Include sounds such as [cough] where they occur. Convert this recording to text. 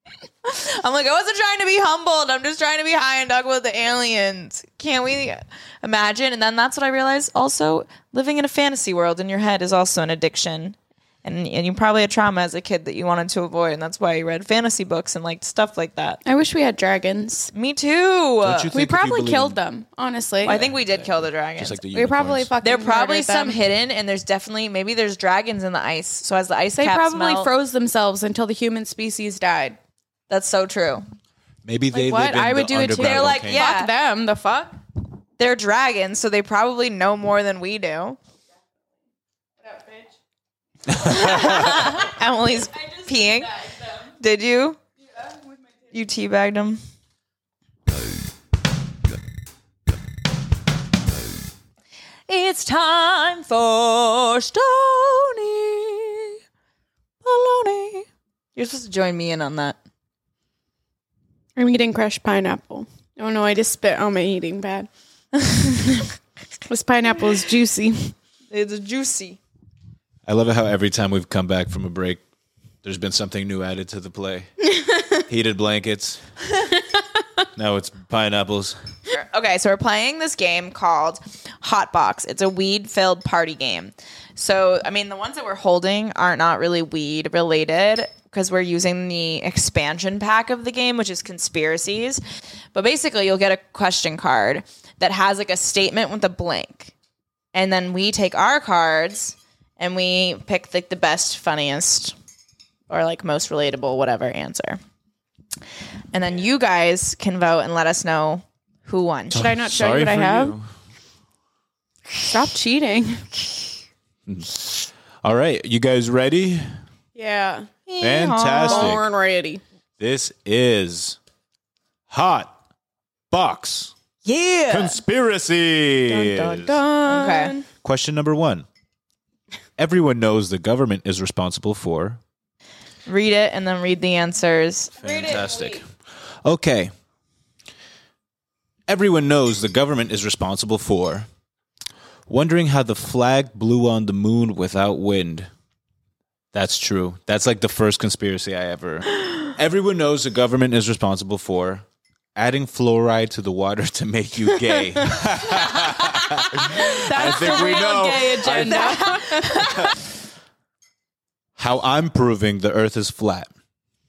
like, I wasn't trying to be humbled. I'm just trying to be high and talk about the aliens. Can we imagine? And then that's what I realized. Also, living in a fantasy world in your head is also an addiction. And, and you probably had trauma as a kid that you wanted to avoid. And that's why you read fantasy books and like stuff like that. I wish we had dragons. Me too. you We think if you probably believe killed in- them, honestly. I think we did kill the dragons. Just like the we probably unicorns. fucking There are probably murdered some them. hidden, and there's definitely maybe there's dragons in the ice. So as the ice They caps probably melt, froze themselves until the human species died. that's so true. Maybe they what? live in I would the do it too. underground They're like, volcano. yeah. Fuck them. The fuck? They're dragons, so they probably know more than we do. [laughs] Emily's peeing. Did you? Yeah, with my You teabagged him. it's time for Stony Baloney. You're supposed to join me in on that. I'm eating crushed pineapple. Oh no, I just spit on my eating [laughs] pad. this pineapple is juicy. It's juicy. I love it how every time we've come back from a break, there's been something new added to [laughs] the play. Heated blankets. now it's pineapples. Okay, so we're playing this game called Hot Box. It's a weed-filled party game. So, I mean, the ones that we're holding are not really weed related because we're using the expansion pack of the game, which is conspiracies. But basically, you'll get a question card that has like a statement with a blank. And then we take our cards and we pick like the best, funniest, or like most relatable, whatever answer. And then you guys can vote and let us know who won. Should I not show you what I have? Stop cheating. All right, you guys ready? Yeah. Fantastic. Born ready. This is hot box Uh, Yeah. conspiracy. Okay. Question number one. Everyone knows the government is responsible for. Read it and then read the answers. Fantastic. Okay. Everyone knows the government is responsible for wondering how the flag blew on the moon without wind. That's true. That's like the first conspiracy I [gasps] ever. Everyone knows the government is responsible for adding fluoride to the water [laughs] to make you [laughs] gay. That's think the we real know. gay agenda. [laughs] how I'm proving the earth is flat.